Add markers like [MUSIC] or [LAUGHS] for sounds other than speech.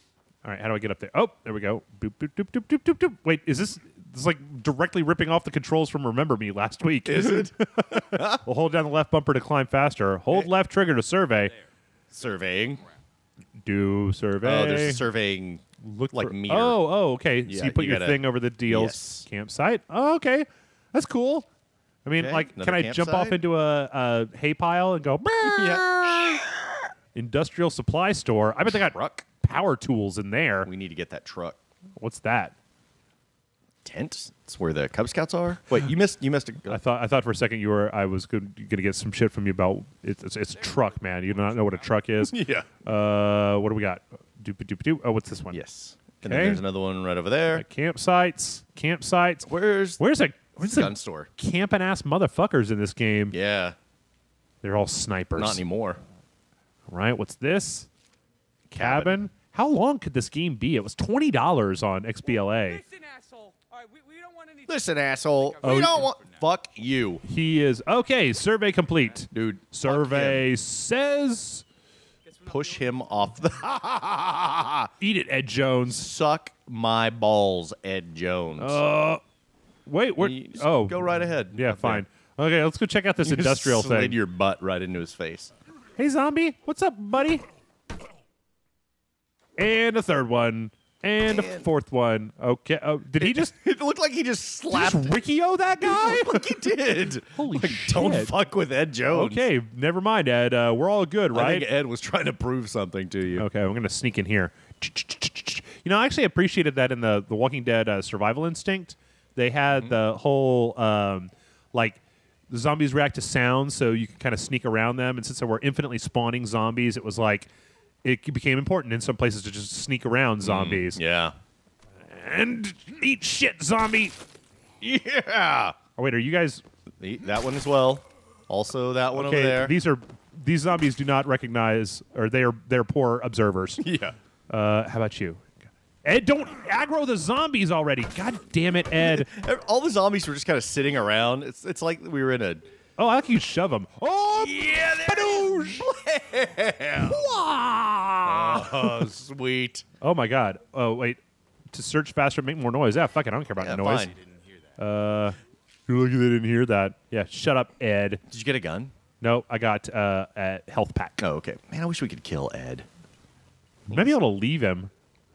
All right, how do I get up there? Oh, there we go. Boop, boop, doop, doop, doop, doop, doop. Wait, is this? This is like directly ripping off the controls from Remember Me last week. Is it? [LAUGHS] [LAUGHS] we'll hold down the left bumper to climb faster. Hold left trigger to survey. Surveying. Do survey. Oh, there's a surveying. Look like for- meter. Oh, oh, okay. Yeah, so you put you your gotta- thing over the deals Yes. campsite. Oh, okay, that's cool. I mean, Okay, like, can I jump off into a, a hay pile and go? Yeah. Industrial supply store. I bet they got Truck. power tools in there. We need to get that truck. What's that? Tent. It's where the Cub Scouts are. Wait, you missed. You missed a. I thought I thought for a second you were I was going to get some shit from you about it's, it's it's a truck, man. You do not know what a truck is. [LAUGHS] yeah. Uh, what do we got? Doop doop doop. Oh, what's this one? Yes. And then Okay. there's another one right over there. Uh, campsites. Campsites. Where's Where's a where's the the gun store? camping ass motherfuckers in this game? Yeah. They're all snipers. Not anymore. Right? What's this? Cabin. Cabin. How long could this game be? It was twenty dollars on XBLA. Listen, asshole. All right, we, we don't want any. Listen, asshole. Oh, we don't want. Fuck you, He is okay. Survey complete. dude. Fuck Survey him. says, Push him off the. [LAUGHS] "Eat it, Ed Jones." Suck my balls, Ed Jones. Uh, wait. Where? You just Oh, go right ahead. Yeah, Up fine. Okay, let's go check out this there. You industrial slid thing. your butt right into his face. Hey, zombie, what's up, buddy? And a third one, and a fourth one. Okay. Oh, did he [LAUGHS] just? It looked like he just slapped. Just Ricky-O that [LAUGHS] guy? like [LAUGHS] he did. Holy like, Don't fuck with Ed Jones. Okay, never mind, Ed. Uh, we're all good, I right? think Ed was trying to prove something to you. Okay, I'm gonna sneak in here. You know, I actually appreciated that in the the Walking Dead uh, Survival Instinct. They had the whole um, like the zombies react to sound, so you can kind of sneak around them. And since there were infinitely spawning zombies, it was like it became important in some places to just sneak around zombies Yeah. and eat shit, zombie. Yeah. Oh wait, are you guys The- that one as well. Also, that one okay? over there. These are these zombies do not recognize, or they are they're poor observers. [LAUGHS] yeah. Uh, how about you? Ed, don't aggro the zombies already. God damn it, Ed. [LAUGHS] All the zombies were just kind of sitting around. It's it's like we were in a. Oh, I like you shove them. Oh, Yeah, there Oh, sweet. oh my God. Oh, wait. To search faster, make more noise. Yeah, fuck it. I don't care about Yeah, the noise. fine. Uh, you're lucky they didn't hear that. Yeah, shut up, Ed. Did you get a gun? No, I got uh, a health pack. Oh, okay. Man, I wish we could kill Ed. Maybe I'll leave him.